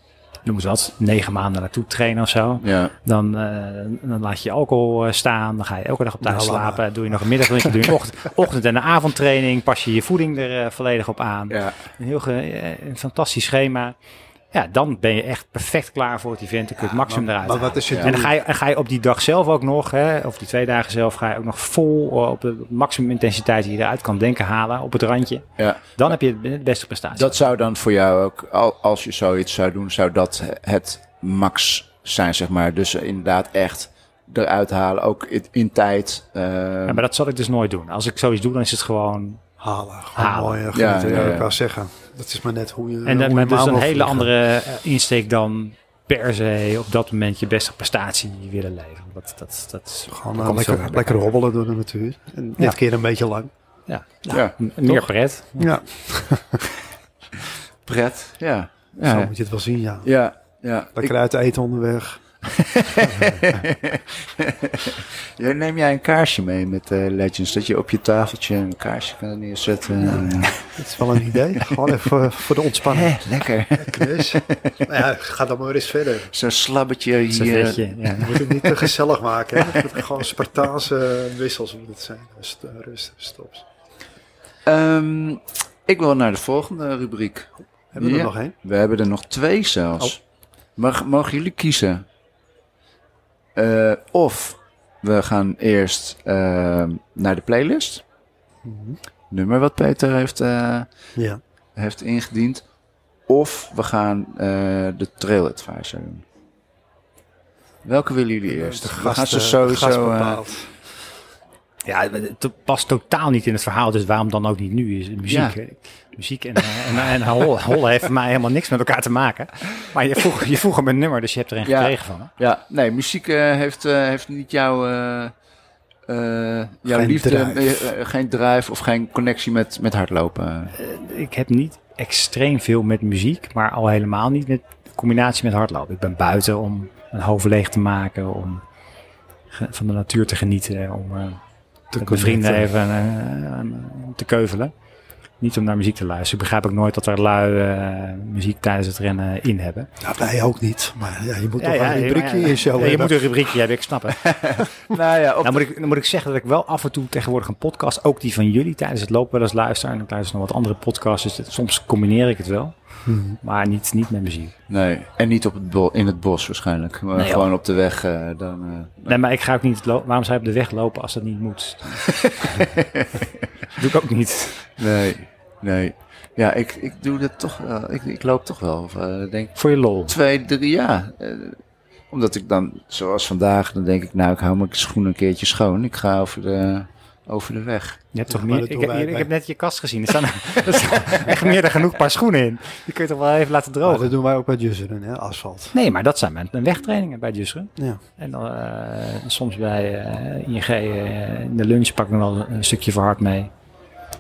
noem het wat, negen maanden naartoe trainen of zo. Ja, Dan, eh, dan laat je je alcohol eh, staan, dan ga je elke dag op tijd Nou, laat slapen, doe je nog een middagdutje, doe je een ochtend, ochtend- en een avondtraining, pas je je voeding er eh, volledig op aan. ja. Een heel ge- eh, een fantastisch schema. Ja, dan ben je echt perfect klaar voor het event. Dan kun je het maximum eruit Maar halen. wat is je Ja. doel? En dan ga je, en ga je op die dag zelf ook nog, hè, of die twee dagen zelf, ga je ook nog vol eh, op de maximum intensiteit die je eruit kan denken halen, op het randje. ja. Dan heb je het- het beste prestatie. Dat zou dan voor jou ook, al- als je zoiets zou doen, zou dat het max zijn, zeg maar. Dus inderdaad echt eruit halen, ook in, in tijd. eh, Ja, maar dat zal ik dus nooit doen. Als ik zoiets doe, dan is het gewoon... Halen. Gewoon Halen. mooi. Ja, eh, genieten, ja, ja, ja. Ik wou zeggen. Dat is maar net hoe je En hoe dat je is dus mouw een wil hele vliegen. andere eh, insteek dan per se op dat moment je beste prestatie willen leveren. Dat, dat, dat is Gewoon dat eh, komt zo lekker, bij lekker elkaar. hobbelen door de natuur. En dit Ja. keer een beetje lang. Ja. ja, M- Meer pret. Ja, pret. Ja, zo ja, moet je het wel zien, ja. ja. ja. Ik- Lekker uit eten onderweg. Ja, neem jij een kaarsje mee met eh, Legends? Dat je op je tafeltje een kaarsje kan neerzetten. Dat is wel een idee. Gewoon even voor, voor de Hé, ontspanning. lekker. Dus, ja, ga dan maar eens verder. Zo'n slabbetje hier. Servetje, ja. Je moet het niet te gezellig maken. Hè. Het moet gewoon Spartaanse wissels moet het zijn. Rust, rust stops. Ehm, ik wil naar de volgende rubriek. Hebben we Ja. er nog één? We hebben er nog twee zelfs. Oh. Mag, mogen jullie kiezen? Eh, of we gaan eerst ehm, naar de playlist. Mhm. Nummer wat Peter heeft, eh, Ja. heeft ingediend. Of we gaan eh, de Trail Advisor doen. Welke willen jullie eerst? De we gast, gaan ze eh, sowieso... de gast eh, bepaalt. Ja, het past totaal niet in het verhaal, dus waarom dan ook niet nu? Is muziek, Ja. hè? muziek en, eh, en, en hol- hollen heeft voor mij helemaal niks met elkaar te maken. Maar je vroeg, je vroeg om een nummer, dus je hebt er een Ja. gekregen van. Hè? ja, nee, muziek eh, heeft, eh, heeft niet jouw... eh, eh, jouw Geen liefde, drive. eh, eh, geen drive of geen connectie met, met hardlopen. Ik heb niet extreem veel met muziek, maar al helemaal niet met combinatie met hardlopen. Ik ben buiten om mijn hoofd leeg te maken, om ge- van de natuur te genieten, om eh, met mijn vrienden even eh, eh, te keuvelen. Niet om naar muziek te luisteren. Ik begrijp ook nooit dat er lui eh, muziek tijdens het rennen in hebben. Nou, wij ook niet. Maar ja, je moet toch een ja, rubriekje ja. in show Ja, je moet hebben. een rubriekje hebben, ik snap het. nou ja, Dan moet, ik, dan moet ik zeggen dat ik wel af en toe tegenwoordig een podcast, ook die van jullie tijdens het lopen wel eens luister. En ik luister nog wat andere podcasts, dus dat- soms combineer ik het wel. Mhm. Maar niet, niet met muziek. Nee, en niet op het bo- in het bos waarschijnlijk. Maar Nee, gewoon op de weg eh, dan. eh, Nee, maar ik ga ook niet lopen. Waarom zou je op de weg lopen als dat niet moet? Dat doe ik ook niet. nee, nee. Ja, ik, ik doe dat toch wel. Ik, ik loop toch wel. eh, denk ik Voor je lol. twee, drie jaar. Eh, omdat ik dan, zoals vandaag, dan denk ik, nou, ik hou mijn schoenen een keertje schoon. Ik ga over de, over de weg. Je hebt toch Ja, maar meer, dat ik, doen heb, wij hier- ik bij- heb net je kast gezien. Er staan, er staan echt meer dan genoeg paar schoenen in. Die kun je toch wel even laten Maar drogen. Oh, dat doen wij ook bij Jusseren, hè, asfalt. Nee, maar dat zijn mijn mijn wegtrainingen bij Jusrun. Ja. En dan, eh, soms bij eh ING eh, in de lunch pak ik nog wel een stukje verhard mee.